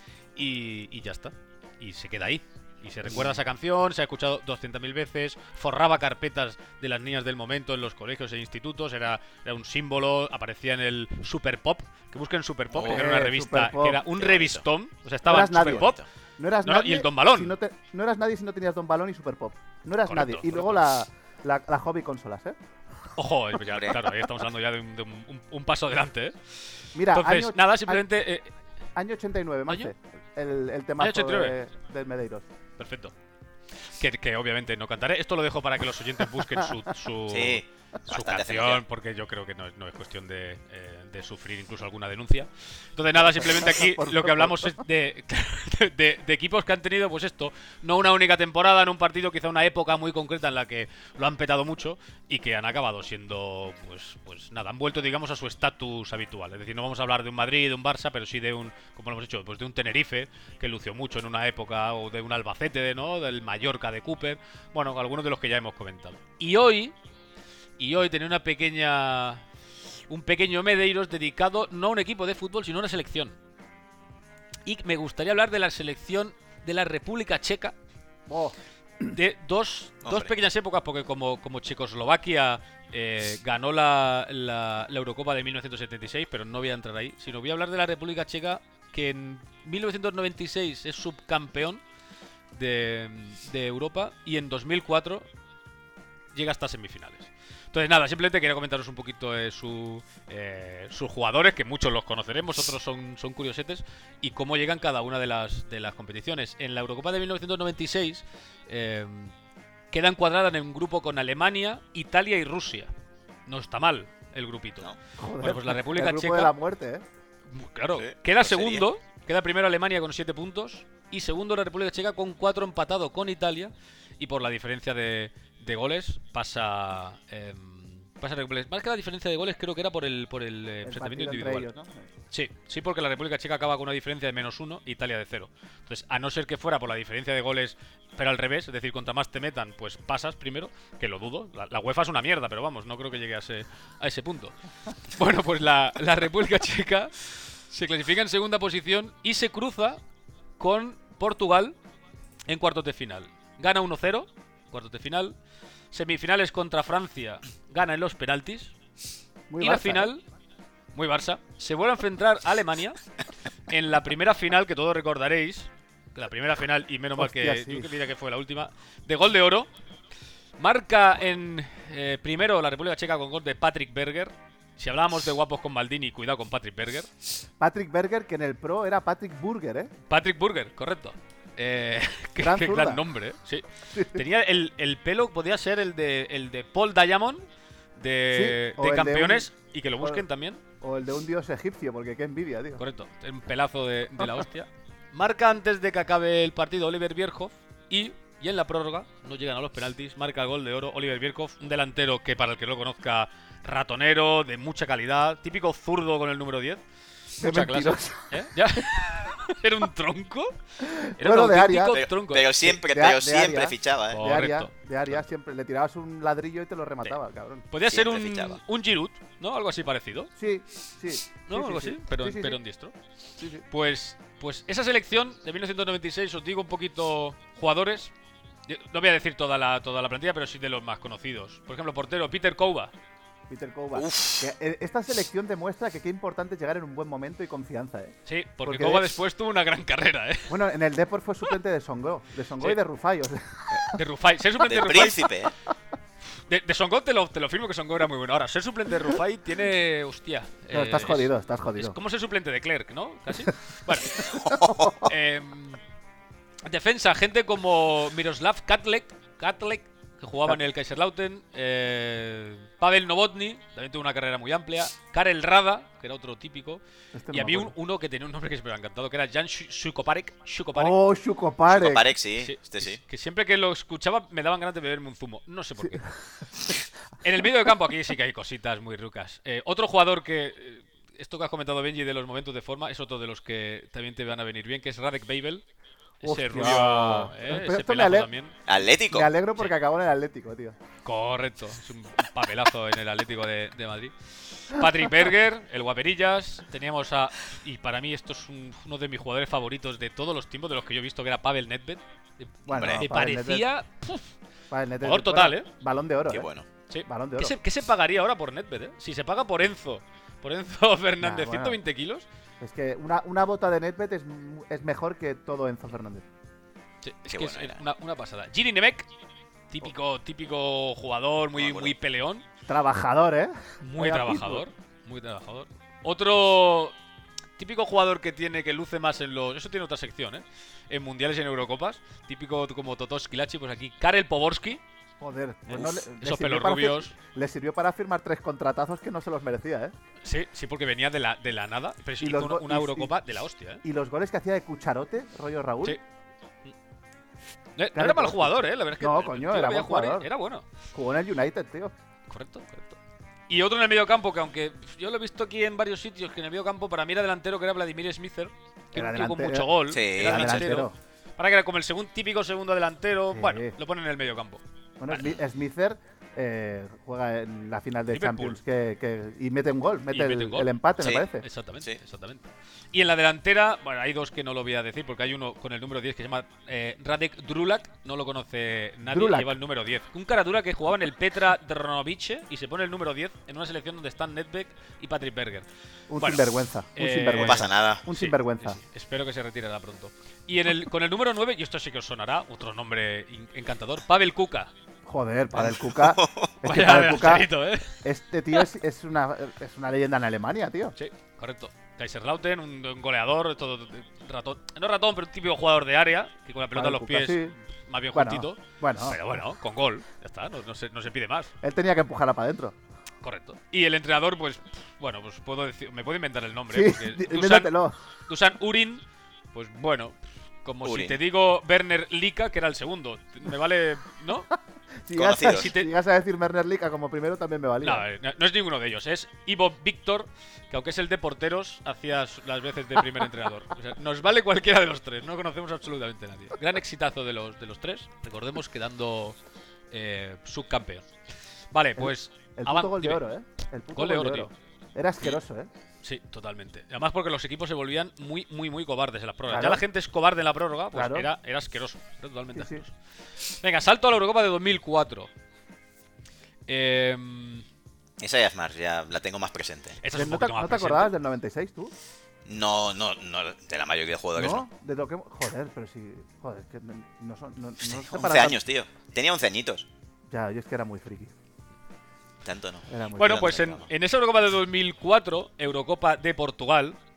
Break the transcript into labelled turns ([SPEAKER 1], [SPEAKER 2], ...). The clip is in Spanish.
[SPEAKER 1] Y, y ya está. Y se queda ahí. Y se recuerda esa canción, se ha escuchado 200.000 veces, forraba carpetas de las niñas del momento en los colegios e institutos, era, era un símbolo, aparecía en el Super Pop, que busquen Super Pop,
[SPEAKER 2] Oh,
[SPEAKER 1] que era una
[SPEAKER 3] eh,
[SPEAKER 1] revista,
[SPEAKER 3] Super Pop,
[SPEAKER 1] que era un
[SPEAKER 2] qué bonito.
[SPEAKER 1] revistón, o sea, estaba en
[SPEAKER 3] eras nadie.
[SPEAKER 1] Super Pop,
[SPEAKER 3] No eras
[SPEAKER 1] No, no,
[SPEAKER 3] nadie.
[SPEAKER 1] y el Don Balón.
[SPEAKER 3] si no, te- no eras nadie si no tenías Don Balón y Super Pop. No eras
[SPEAKER 1] Correcto,
[SPEAKER 3] nadie. Y luego la,
[SPEAKER 1] correcto.
[SPEAKER 3] la, la hobby consolas, ¿eh?
[SPEAKER 1] Ojo, eh, pues ya,
[SPEAKER 2] Hombre.
[SPEAKER 1] claro, ahí estamos hablando ya de un, de un- un- un paso adelante. ¿eh?
[SPEAKER 3] Mira,
[SPEAKER 1] Entonces,
[SPEAKER 3] año,
[SPEAKER 1] nada, simplemente. eh,
[SPEAKER 3] a- año 89, Marce.
[SPEAKER 1] ¿Año?
[SPEAKER 3] El, el temazo
[SPEAKER 1] 89.
[SPEAKER 3] de, del Medeiros.
[SPEAKER 1] perfecto. Que, que obviamente no cantaré. Esto lo dejo para que los oyentes busquen su, su,
[SPEAKER 2] sí.
[SPEAKER 1] su
[SPEAKER 2] Bastante
[SPEAKER 1] canción,
[SPEAKER 2] cenicienta.
[SPEAKER 1] porque yo creo que no es, no es cuestión de, eh, de sufrir incluso alguna denuncia. Entonces, nada, simplemente aquí
[SPEAKER 3] Por
[SPEAKER 1] lo que
[SPEAKER 3] favor.
[SPEAKER 1] hablamos es de, de- de equipos que han tenido, pues esto, no una única temporada en un partido, quizá una época muy concreta en la que lo han petado mucho y que han acabado siendo, pues, pues nada, han vuelto, digamos, a su estatus habitual. Es decir, no vamos a hablar de un Madrid, de un Barça, pero sí de un, como lo hemos hecho, pues de un Tenerife, que lució mucho en una época, o de un Albacete, ¿no? Del Mallorca de Cooper. Bueno, algunos de los que ya hemos comentado. Y hoy, y hoy tenía una pequeña. Un pequeño Medeiros dedicado no a un equipo de fútbol, sino a una selección. Y me gustaría hablar de la selección de la República Checa,
[SPEAKER 3] Oh,
[SPEAKER 1] de dos, dos
[SPEAKER 2] Hombre.
[SPEAKER 1] pequeñas épocas, porque como, como Checoslovaquia eh, ganó la, la- la Eurocopa de 1976, pero no voy a entrar ahí, sino voy a hablar de la República Checa, que en 1996 es subcampeón de, de Europa y en 2004 llega hasta semifinales. Entonces nada, simplemente quería comentaros un poquito eh, su, eh, sus jugadores, que muchos los conoceremos, otros son, son curiosetes, y cómo llegan cada una de las, de las competiciones. En la Eurocopa de 1996 eh, queda encuadrada en un grupo con Alemania, Italia y Rusia. No está mal el grupito.
[SPEAKER 2] No.
[SPEAKER 3] joder.
[SPEAKER 1] Bueno, pues la República
[SPEAKER 3] el grupo
[SPEAKER 1] Checa-
[SPEAKER 3] de la muerte, ¿eh?
[SPEAKER 1] Claro,
[SPEAKER 2] Sí,
[SPEAKER 1] queda
[SPEAKER 2] pues sería.
[SPEAKER 1] segundo, queda primero Alemania con 7 puntos y segundo la República Checa con 4 empatado con Italia y por la diferencia de, de goles pasa... em, pasa República- Más que la diferencia de goles creo que era por el, por el eh,
[SPEAKER 3] El
[SPEAKER 1] enfrentamiento
[SPEAKER 3] partido entre
[SPEAKER 1] individual.
[SPEAKER 3] ellos, ¿no?
[SPEAKER 1] Sí, sí, porque la República Checa acaba con una diferencia de menos uno, Italia de cero. Entonces, a no ser que fuera por la diferencia de goles, pero al revés, es decir, contra más te metan, pues pasas primero, que lo dudo. La, la UEFA es una mierda, pero vamos, no creo que llegue a ese, a ese punto. Bueno, pues la, la República Checa se clasifica en segunda posición y se cruza con Portugal en cuartos de final. Gana 1-0, cuartos de final. Semifinales contra Francia, gana en los penaltis
[SPEAKER 3] Muy
[SPEAKER 1] y la
[SPEAKER 3] Barça, ¿eh?
[SPEAKER 1] final, muy Barça, se vuelve a enfrentar a Alemania en la primera final que todos recordaréis. La primera final, y menos mal que
[SPEAKER 3] Hostia, sí.
[SPEAKER 1] yo diría que fue la última, de gol de oro. Marca en eh, primero la República Checa con gol de Patrick Berger. Si hablábamos de guapos con Maldini, cuidado con Patrick Berger.
[SPEAKER 3] Patrick Berger, que en el pro era Patrick Burger, ¿eh?
[SPEAKER 1] Patrick Burger, correcto. Eh, qué,
[SPEAKER 3] Gran
[SPEAKER 1] qué
[SPEAKER 3] zurda.
[SPEAKER 1] gran nombre, ¿eh? sí. Tenía el, el pelo, podía ser el de, el de Paul Diamond, de,
[SPEAKER 3] Sí, o el
[SPEAKER 1] de
[SPEAKER 3] de un-
[SPEAKER 1] campeones, y que lo
[SPEAKER 3] o-
[SPEAKER 1] busquen también.
[SPEAKER 3] O el de un dios egipcio, porque qué envidia, tío.
[SPEAKER 1] Correcto, un pelazo de, de la hostia. Marca antes de que acabe el partido Oliver Bierhoff y, y en la prórroga, no llegan a los penaltis, marca el gol de oro Oliver Bierhoff, un delantero que para el que no lo conozca, ratonero, de mucha calidad, típico zurdo con el número 10.
[SPEAKER 3] Qué
[SPEAKER 1] mucha clase.
[SPEAKER 3] mentiroso.
[SPEAKER 1] ¿Eh? ¿Ya? ¿Era un tronco? Era
[SPEAKER 3] Bueno,
[SPEAKER 1] un
[SPEAKER 3] de área.
[SPEAKER 1] auténtico
[SPEAKER 2] Pero,
[SPEAKER 1] oh, tronco. eh.
[SPEAKER 2] pero siempre,
[SPEAKER 3] De a-
[SPEAKER 2] pero
[SPEAKER 3] de
[SPEAKER 2] siempre
[SPEAKER 3] área.
[SPEAKER 2] fichaba, ¿eh?
[SPEAKER 1] Oh.
[SPEAKER 3] De área,
[SPEAKER 1] Correcto.
[SPEAKER 3] de área siempre. Le tirabas un ladrillo y te lo remataba, el cabrón.
[SPEAKER 1] Podía ser
[SPEAKER 2] siempre
[SPEAKER 1] un,
[SPEAKER 2] fichaba.
[SPEAKER 1] un Giroud, ¿no? Algo así parecido.
[SPEAKER 3] Sí, sí. sí,
[SPEAKER 1] ¿No?
[SPEAKER 3] sí,
[SPEAKER 1] Algo
[SPEAKER 3] sí.
[SPEAKER 1] así, pero,
[SPEAKER 3] Sí, sí,
[SPEAKER 1] pero
[SPEAKER 3] sí,
[SPEAKER 1] en diestro.
[SPEAKER 3] sí, sí.
[SPEAKER 1] Pues, pues esa selección de 1996, os digo un poquito jugadores. Yo No voy a decir toda la, toda la plantilla, pero sí de los más conocidos. Por ejemplo, portero Peter Kouba.
[SPEAKER 3] Peter Kovac.
[SPEAKER 2] Uf.
[SPEAKER 3] Que, eh, Esta selección demuestra que qué importante es llegar en un buen momento y confianza, ¿eh?
[SPEAKER 1] Sí, porque
[SPEAKER 3] Porque
[SPEAKER 1] Kouba
[SPEAKER 3] es-
[SPEAKER 1] después tuvo una gran carrera, ¿eh?
[SPEAKER 3] Bueno, en el Depor fue suplente de Songo. De Songo
[SPEAKER 1] Sí.
[SPEAKER 3] y de Rufai. o sea,
[SPEAKER 1] De Rufai. Ser suplente
[SPEAKER 2] De
[SPEAKER 1] de Rufai.
[SPEAKER 2] príncipe, ¿eh?
[SPEAKER 1] De, de Songo te lo, te lo firmo que Songo era muy bueno. Ahora, ser suplente de Rufai tiene. Hostia.
[SPEAKER 3] no,
[SPEAKER 1] eh,
[SPEAKER 3] estás
[SPEAKER 1] es-
[SPEAKER 3] jodido, estás
[SPEAKER 1] Es
[SPEAKER 3] jodido.
[SPEAKER 1] como ser suplente de Clerk, ¿no? Casi. Bueno. Em, defensa, gente como Miroslav Katlek, Katlek que jugaba en el Kaiserlauten, eh, Pavel Novotny, también tuvo una carrera muy amplia, Karel Rada, que era otro típico,
[SPEAKER 3] Este no
[SPEAKER 1] y
[SPEAKER 3] me
[SPEAKER 1] había un-
[SPEAKER 3] acuerdo.
[SPEAKER 1] uno que tenía un nombre que siempre me ha encantado, que era Jan Shu- Shukoparek. Shukoparek.
[SPEAKER 3] Oh, Shukopare.
[SPEAKER 2] Parek, sí,
[SPEAKER 1] Sí,
[SPEAKER 2] este sí.
[SPEAKER 1] que- Que siempre que lo escuchaba me daban ganas de beberme un zumo. No sé por qué. en el medio de campo aquí sí que hay cositas muy rucas. Eh, otro jugador que. eh, Esto que has comentado, Benji, de los momentos de forma, es otro de los que también te van a venir bien, que es Radek Babel. Ese
[SPEAKER 3] Hostia.
[SPEAKER 1] rubio. eh,
[SPEAKER 3] Pero
[SPEAKER 1] ese
[SPEAKER 3] esto me
[SPEAKER 1] pelazo
[SPEAKER 3] ale-
[SPEAKER 1] también.
[SPEAKER 2] Atlético.
[SPEAKER 3] Me alegro porque acabó en el Atlético, tío.
[SPEAKER 1] Correcto. Es un papelazo en el Atlético de, de Madrid. Patrick Berger, el Guaperillas. Teníamos a. Y para mí, esto es un- uno de mis jugadores favoritos de todos los tiempos, de los que yo he visto, que era Pavel Nedved.
[SPEAKER 3] Bueno,
[SPEAKER 2] Hombre,
[SPEAKER 1] Me
[SPEAKER 3] para el
[SPEAKER 1] parecía. puf,
[SPEAKER 3] Nedved- para el Nedved-
[SPEAKER 1] Jugador total,
[SPEAKER 3] bueno,
[SPEAKER 1] ¿eh?
[SPEAKER 3] Balón de oro.
[SPEAKER 2] Qué
[SPEAKER 3] ¿eh?
[SPEAKER 2] bueno.
[SPEAKER 1] Sí.
[SPEAKER 3] Balón de
[SPEAKER 1] ¿Qué
[SPEAKER 3] oro.
[SPEAKER 1] se, qué se pagaría ahora por Nedved, eh? Si se paga por Enzo, por Enzo Fernández,
[SPEAKER 3] Nah, bueno.
[SPEAKER 1] 120 kilos.
[SPEAKER 3] Es que una, una bota de Nedved es, mu- es mejor que todo Enzo Fernández.
[SPEAKER 1] Sí, es
[SPEAKER 2] Qué
[SPEAKER 1] que
[SPEAKER 2] bueno
[SPEAKER 1] es
[SPEAKER 2] era. Oh.
[SPEAKER 1] una, una pasada. Giri Nemek, típico, típico jugador,
[SPEAKER 2] No me
[SPEAKER 1] muy,
[SPEAKER 2] acuerdo.
[SPEAKER 1] muy peleón,
[SPEAKER 3] Trabajador, ¿eh?
[SPEAKER 1] muy
[SPEAKER 3] Vaya
[SPEAKER 1] trabajador. Muy trabajador. Otro típico jugador que tiene, que luce más en los. Eso tiene otra sección, ¿eh? En mundiales y en Eurocopas. Típico como Totoski Lachi, pues aquí Karel Poborski.
[SPEAKER 3] Joder, pues
[SPEAKER 1] Uf,
[SPEAKER 3] no le- le
[SPEAKER 1] esos
[SPEAKER 3] sirvió
[SPEAKER 1] pelos
[SPEAKER 3] para fir-
[SPEAKER 1] rubios.
[SPEAKER 3] Le sirvió para firmar tres contratazos que no se los merecía, ¿eh?
[SPEAKER 1] Sí, sí, porque venía de la, de la nada. Pero sí,
[SPEAKER 3] Y
[SPEAKER 1] hizo
[SPEAKER 3] los
[SPEAKER 1] una,
[SPEAKER 3] go-
[SPEAKER 1] una
[SPEAKER 3] y-
[SPEAKER 1] Eurocopa
[SPEAKER 3] y-
[SPEAKER 1] de la hostia, ¿eh?
[SPEAKER 3] Y los goles que hacía de cucharote, rollo Raúl.
[SPEAKER 1] Sí. No, no
[SPEAKER 3] Claro,
[SPEAKER 1] era mal
[SPEAKER 3] pero-
[SPEAKER 1] jugador, ¿eh? La verdad es que.
[SPEAKER 3] No,
[SPEAKER 1] el- el
[SPEAKER 3] coño,
[SPEAKER 1] tío lo
[SPEAKER 3] era
[SPEAKER 1] veía
[SPEAKER 3] buen
[SPEAKER 1] jugar y
[SPEAKER 3] jugador.
[SPEAKER 1] Era bueno.
[SPEAKER 3] Jugó en el United, tío.
[SPEAKER 1] Correcto, correcto. Y otro en el medio campo, que aunque pf, yo lo he visto aquí en varios sitios, que en el medio campo para mí era delantero, que era Vladimir Smither, que
[SPEAKER 3] Era
[SPEAKER 1] era un tío con
[SPEAKER 3] delantero.
[SPEAKER 1] mucho gol,
[SPEAKER 2] Sí,
[SPEAKER 1] era
[SPEAKER 2] era
[SPEAKER 1] delantero. Para que era como el segundo típico segundo delantero,
[SPEAKER 3] Sí.
[SPEAKER 1] bueno, lo ponen en el medio campo.
[SPEAKER 3] Bueno, Smi- Smither eh, juega en la final de
[SPEAKER 1] Liverpool.
[SPEAKER 3] Champions que, que- y mete un gol, mete,
[SPEAKER 1] mete
[SPEAKER 3] el,
[SPEAKER 1] un gol.
[SPEAKER 3] el empate,
[SPEAKER 2] Sí.
[SPEAKER 3] me parece.
[SPEAKER 1] Exactamente,
[SPEAKER 2] Sí.
[SPEAKER 1] exactamente. Y en la delantera, bueno, hay dos que no lo voy a decir, porque hay uno con el número 10 que se llama eh, Radek Drulak, no lo conoce nadie,
[SPEAKER 3] Drulak.
[SPEAKER 1] lleva el número 10. Un caradura que jugaba en el Petra Drnovice y se pone el número 10 en una selección donde están Nedved y Patrick Berger.
[SPEAKER 3] Un
[SPEAKER 1] Bueno,
[SPEAKER 3] sinvergüenza, un
[SPEAKER 1] eh,
[SPEAKER 2] No
[SPEAKER 3] sinvergüenza.
[SPEAKER 2] pasa nada.
[SPEAKER 3] Un
[SPEAKER 1] Sí,
[SPEAKER 3] sinvergüenza.
[SPEAKER 1] sí, sí. Espero que se retirará pronto. Y en el, con el número 9, y esto sí que os sonará, otro nombre in- encantador, Pavel Kuka.
[SPEAKER 3] Joder, para el Cuca. es que
[SPEAKER 1] Vaya
[SPEAKER 3] para el Cuca,
[SPEAKER 1] delantero, ¿eh?
[SPEAKER 3] este tío es, es una, es una leyenda en Alemania, tío.
[SPEAKER 1] Sí, correcto. Kaiserlauten, un, un goleador, todo, ratón, no ratón, pero un típico jugador de área, que con la pelota en
[SPEAKER 3] Pavel
[SPEAKER 1] los
[SPEAKER 3] Kuka,
[SPEAKER 1] pies
[SPEAKER 3] sí.
[SPEAKER 1] más bien
[SPEAKER 3] pues Bueno,
[SPEAKER 1] juntito.
[SPEAKER 3] bueno.
[SPEAKER 1] Pero bueno, con gol, ya está, no, no se, no se pide más.
[SPEAKER 3] Él tenía que empujarla para adentro.
[SPEAKER 1] Correcto. Y el entrenador, pues, pff, bueno, pues puedo decir, me puedo inventar el nombre.
[SPEAKER 3] Sí,
[SPEAKER 1] porque
[SPEAKER 3] di-
[SPEAKER 1] Dusan-
[SPEAKER 3] invéntatelo.
[SPEAKER 1] Dusan Urin, pues bueno, como si
[SPEAKER 2] Urin.
[SPEAKER 1] te digo Werner Lika, que era el segundo. Me vale, ¿no?
[SPEAKER 3] Si llegas, a,
[SPEAKER 2] conocidos.
[SPEAKER 3] si te- llegas a decir Merner Lica como primero también me valía.
[SPEAKER 1] No, eh, no, no es ninguno de ellos. Es Ivo Víctor, que aunque es el de porteros, hacía su- las veces de primer entrenador. O sea, nos vale cualquiera de los tres. No conocemos absolutamente a nadie. Gran exitazo de los, de los tres. Recordemos quedando eh, subcampeón. Vale, pues.
[SPEAKER 3] el
[SPEAKER 1] avan-
[SPEAKER 3] puto gol de
[SPEAKER 1] dime.
[SPEAKER 3] oro, ¿eh? El puto
[SPEAKER 1] Gol de oro,
[SPEAKER 3] Era asqueroso, ¿eh?
[SPEAKER 1] Sí, totalmente. Además porque los equipos se volvían muy, muy, muy cobardes en las prórrogas.
[SPEAKER 3] Claro.
[SPEAKER 1] Ya la gente es cobarde en la prórroga, pues
[SPEAKER 3] Claro.
[SPEAKER 1] era, era asqueroso. Era totalmente
[SPEAKER 3] Sí, sí.
[SPEAKER 1] asqueroso. Venga, salto a la Eurocopa de 2004. Eh,
[SPEAKER 2] Esa ya es más, ya la tengo más presente.
[SPEAKER 1] esta es un
[SPEAKER 3] ¿No te,
[SPEAKER 1] poquito más
[SPEAKER 3] no te
[SPEAKER 1] presente.
[SPEAKER 3] acordabas del 96 tú?
[SPEAKER 2] No, no, no, de la mayoría de jugadores no.
[SPEAKER 3] ¿No? De lo que... Joder, pero sí. Joder, que no, no son. No, no se
[SPEAKER 2] 11
[SPEAKER 3] para-
[SPEAKER 2] años, tío. Tenía 11 añitos.
[SPEAKER 3] Ya, yo es que era muy friki.
[SPEAKER 2] Tanto no.
[SPEAKER 3] Era muy
[SPEAKER 1] Bueno,
[SPEAKER 2] grande
[SPEAKER 1] pues
[SPEAKER 2] el
[SPEAKER 1] en,
[SPEAKER 2] programa.
[SPEAKER 1] en esa Eurocopa de 2004, Eurocopa de Portugal,